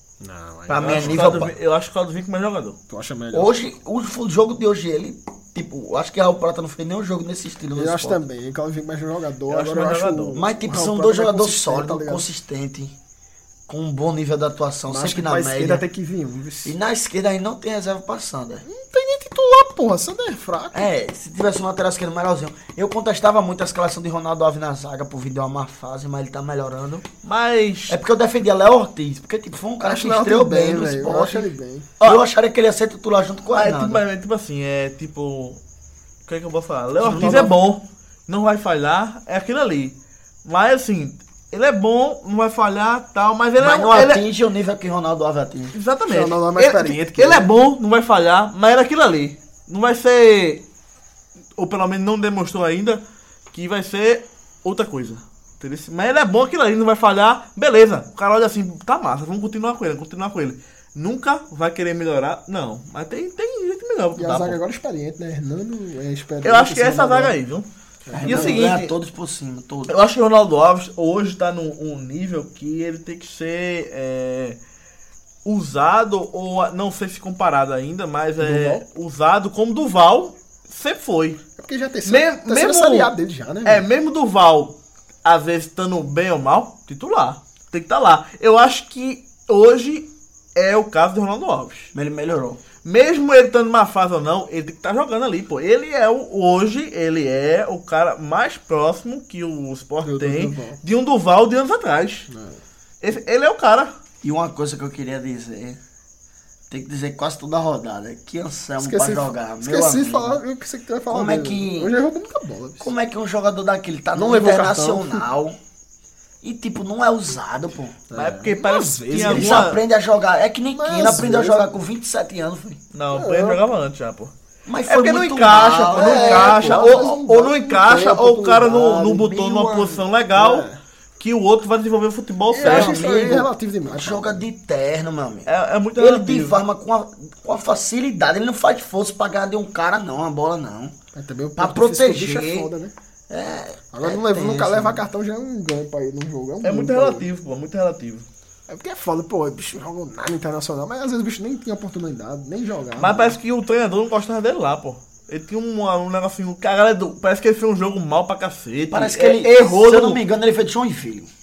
Não, Pra Eu mim é acho que o nível... Claudio ba- Vin- Eu acho que o Claudio Vinck é mais jogador. tu acha melhor? Hoje, o fu- jogo de hoje, ele... Tipo, acho que Raul Prata não fez nenhum jogo nesse estilo. Eu nesse acho esporte. também. O Claudio Vinck mais jogador. Eu acho agora eu mais acho jogador. o- Mas, o tipo, Raul são Prata dois mais jogadores consistente, tá sólidos, ligado? consistentes, com um bom nível de atuação, Mas acho sempre que na pra esquerda média. tem que vir um. E vice. na esquerda aí não tem reserva pra Sander. Não tem nem titular, porra. Sander é fraco. É, se tivesse um lateral esquerdo melhorzinho. Eu contestava muito a escalação de Ronaldo Alves na zaga por vir de uma má fase, mas ele tá melhorando. Mas. É porque eu defendia Léo Ortiz, porque tipo, foi um cara que Léo estreou Ortiz bem no velho, Eu esporte. acho ele bem. Eu acharia que ele ia ser titular junto com o Ah, é tipo, Hernando. mas é tipo assim, é tipo. O que é que eu vou falar? Léo Ortiz é bom, não vai falhar, é aquilo ali. Mas assim, ele é bom, não vai falhar tal, mas ele Mas é não ele é- atinge o nível que Ronaldo Alves atinge. Exatamente. Não, não, não é mais ele, experiente que ele é ele. bom, não vai falhar, mas era aquilo ali. Não vai ser. Ou pelo menos não demonstrou ainda que vai ser outra coisa. Entendeu? Mas ele é bom aquilo ali, não vai falhar, beleza. O cara olha assim, tá massa, vamos continuar com ele, continuar com ele. Nunca vai querer melhorar, não. Mas tem, tem jeito melhor. E pra a dar, zaga pô. agora é experiente, né? Hernando é experiente. Eu acho que é essa Salvador. zaga aí, viu? E é o Não, ganha seguinte, todos por cima, todos. eu acho que o Ronaldo Alves hoje tá num um nível que ele tem que ser é, usado, ou não sei se comparado ainda, mas é usado como Duval sempre foi. É porque já tem Mem- terceira mesmo- Série A dele já, né? É, velho? mesmo Duval, às vezes estando bem ou mal, titular. Tem que estar lá. Eu acho que hoje é o caso do Ronaldo Alves. Ele melhorou. Mesmo ele estando numa fase ou não, ele tem que estar jogando ali, pô. Ele é o, hoje, ele é o cara mais próximo que o Sport Do- do tem Duval. de um Duval de anos atrás. Esse- ele é o cara. E uma coisa que eu queria dizer, tem que dizer quase toda a rodada, que Anselmo pra jogar, meu esqueci amigo. de falar o que você quer falar. Como é dele. que- Hoje ele roubou muita bola. bicho. Como é que um jogador daquele tá Não no levou internacional e, tipo, não é usado, pô. Mas é porque parece que vezes tinha Eles alguma... aprendem a jogar. É que nem Mas Keno às aprendeu a vezes- jogar com 27 anos, foi. Não, pô, ele jogava antes já, pô. Mas É foi porque não muito encaixa, mal. pô, não É, encaixa. pô. ou, mas ou não não dá, encaixa, não tem ou o cara não, oportunidade, não botou mil numa anos. É. posição legal É. que o outro vai desenvolver é o futebol Eu acho certo. isso aí amigo, relativo demais. tá? Joga de terno, meu amigo. É, é muito Ele relativo. divarma com a, com a facilidade. Ele não faz força pra ganhar de um cara, não, a bola, não. Mas É também o Pra ponto físico do proteger. bicho é foda, né? É. Agora é não leva, tenso, nunca leva né? cartão já é um ganho pra ele no jogo. É, um É muito ganho pra ele. relativo, pô, muito relativo. É porque é foda, pô, o bicho não jogou nada internacional, mas às vezes o bicho nem tinha oportunidade, nem jogava. Mas parece que o treinador não gostava dele lá, pô. Ele tinha um, um negocinho, caralho, do- parece que ele fez um jogo mal pra cacete. Parece que ele É, errou. Se eu no- não me engano, ele foi de Joinville.